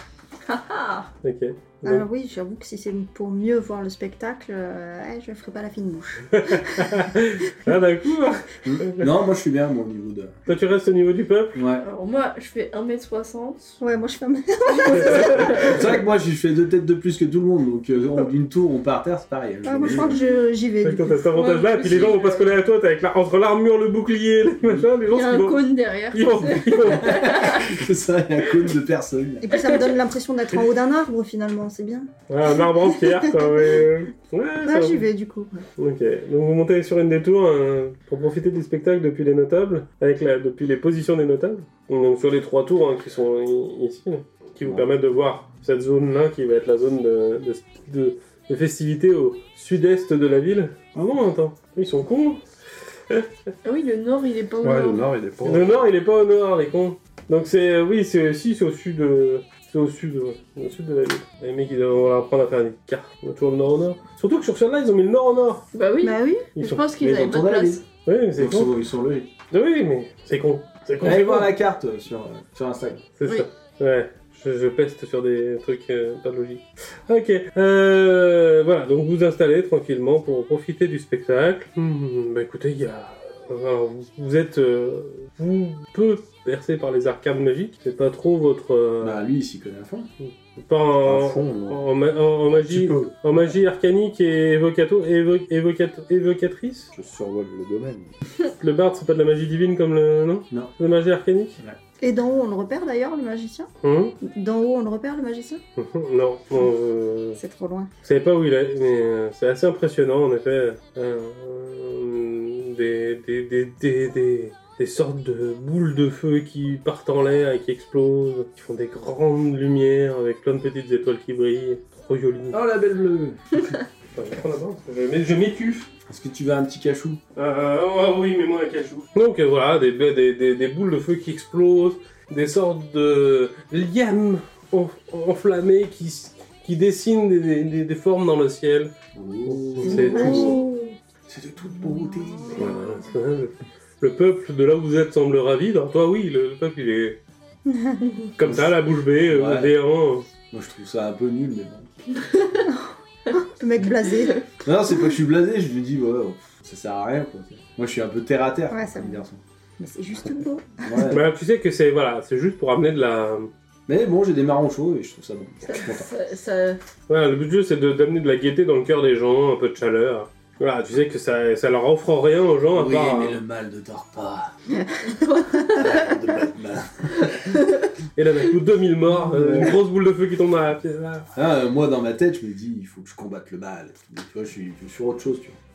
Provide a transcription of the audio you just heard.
Ok. Donc, Alors oui, j'avoue que si c'est pour mieux voir le spectacle, euh, eh, je ferai pas la fine bouche. Ah d'un coup. Non, moi je suis bien, mon niveau de. Toi tu restes au niveau du peuple. Ouais. Alors moi, je fais 1m60. Ouais, moi je fais un- C'est vrai que moi j'ai fait deux têtes de plus que tout le monde, donc euh, en d'une tour on part à terre, c'est pareil. hein. Ah, moi je crois que je- j'y vais. Toi, du coup. T'as cet avantage-là, Ouais, et puis les gens vont pas se coller à toi, t'es avec la... entre l'armure, le bouclier, le machin, les gens Il y a se un vont- cône derrière. ils vont- tu sais. ils vont- C'est ça, il y a un cône de personne. Et puis ça me donne l'impression d'être en haut d'un arbre finalement, c'est bien. Ouais, Ah, un arbre en pierre, quoi, ouais. Ouais, ça Ah, va. j'y vais du coup. Ok, donc vous montez sur une des tours euh, pour profiter du spectacle depuis les notables, avec la, depuis les positions des notables. Donc sur les trois tours hein, qui sont i- ici, là, qui vous Ouais. permettent de voir cette zone-là qui va être la zone de, de, de- de festivité au sud-est de la ville. Ah non, attends, ils sont cons. Ah oui, le nord, il est pas au Ouais, le nord. nord il est pas. Le nord, il est pas au nord, les cons. Donc c'est, euh, oui, c'est si, c'est au sud, euh, c'est au sud, ouais, au sud de la ville. Les mecs, ils doivent apprendre à faire des cartes, on va toujours le nord au nord. Surtout que sur celle-là, ils ont mis le nord au nord. Bah oui, Bah oui, Ils je sont... pense qu'ils Mais avaient dans pas ton de avis. place. Oui, mais c'est Ils con. sont, ils sont logiques. Oui, mais c'est con. C'est con. Allez c'est voir con. la carte euh, sur, euh, sur Instagram. C'est Oui. ça. Ouais, je, je peste sur des trucs euh, pas logiques. Ok, euh, voilà, donc vous vous installez tranquillement pour profiter du spectacle. Hmm, bah écoutez, il y a... Alors, vous, vous êtes euh, vous peu percé par les arcades magiques, c'est pas trop votre... euh, Bah lui il s'y connaît à fond. pas en, Au fond, non. en ma- en- en magie, en magie arcanique et évocato, évo- évocato- évocatrice Je survole le domaine. Le bard, c'est pas de la magie divine comme le... Non Non. De magie arcanique et d'en haut on le repère d'ailleurs le magicien Hum D'en haut on le repère le magicien Non, non, euh, C'est trop loin. Je savais pas où il est, mais euh, c'est assez impressionnant en effet. Euh, des, des, des, des, des, des sortes de boules de feu qui partent en l'air et qui explosent, qui font des grandes lumières avec plein de petites étoiles qui brillent. Trop joli. Oh la belle bleue Attends, je prends la barre, parce que je m'é- Je m'étuffe. Est-ce que tu veux un petit cachou Euh, oh oui, mais moi la cachou. Donc euh, voilà, des, be- des, des, des boules de feu qui explosent, des sortes de lianes en- enflammées qui, s- qui dessinent des- des- des, des formes dans le ciel. Oh. C'est tout. C'est de toute beauté. Voilà, c'est vrai, le- Le peuple de là où vous êtes semble ravi. Alors toi, oui, le, le peuple, il est comme ça, la bouche bée, euh, Ouais. béant. Moi je trouve ça un peu nul mais bon. Le mec blasé. Non, non, c'est pas que je suis blasé, je lui dis ouais, pff, ça sert à rien quoi. Moi je suis un peu terre à terre, Ouais, ça comme va. garçon. Mais c'est juste beau. Ouais. Bah, tu sais que c'est voilà, c'est juste pour amener de la. Mais bon, j'ai des marrons chauds et je trouve ça bon. Je Ça, suis content. Oh. ça, ça- Voilà, le but du jeu, c'est de- d'amener de la gaieté dans le cœur des gens, un peu de chaleur. Voilà, tu sais que ça, ça leur offre rien aux gens à Oui, part. hein. mais le mal ne dort pas. de Batman. Et là, d'un coup, 2000 morts, euh, une grosse boule de feu qui tombe à la pièce. Ah. là. Ah, euh, moi, dans ma tête, je me dis, il faut que je combatte le mal. Tu vois, je suis, je suis sur autre chose, tu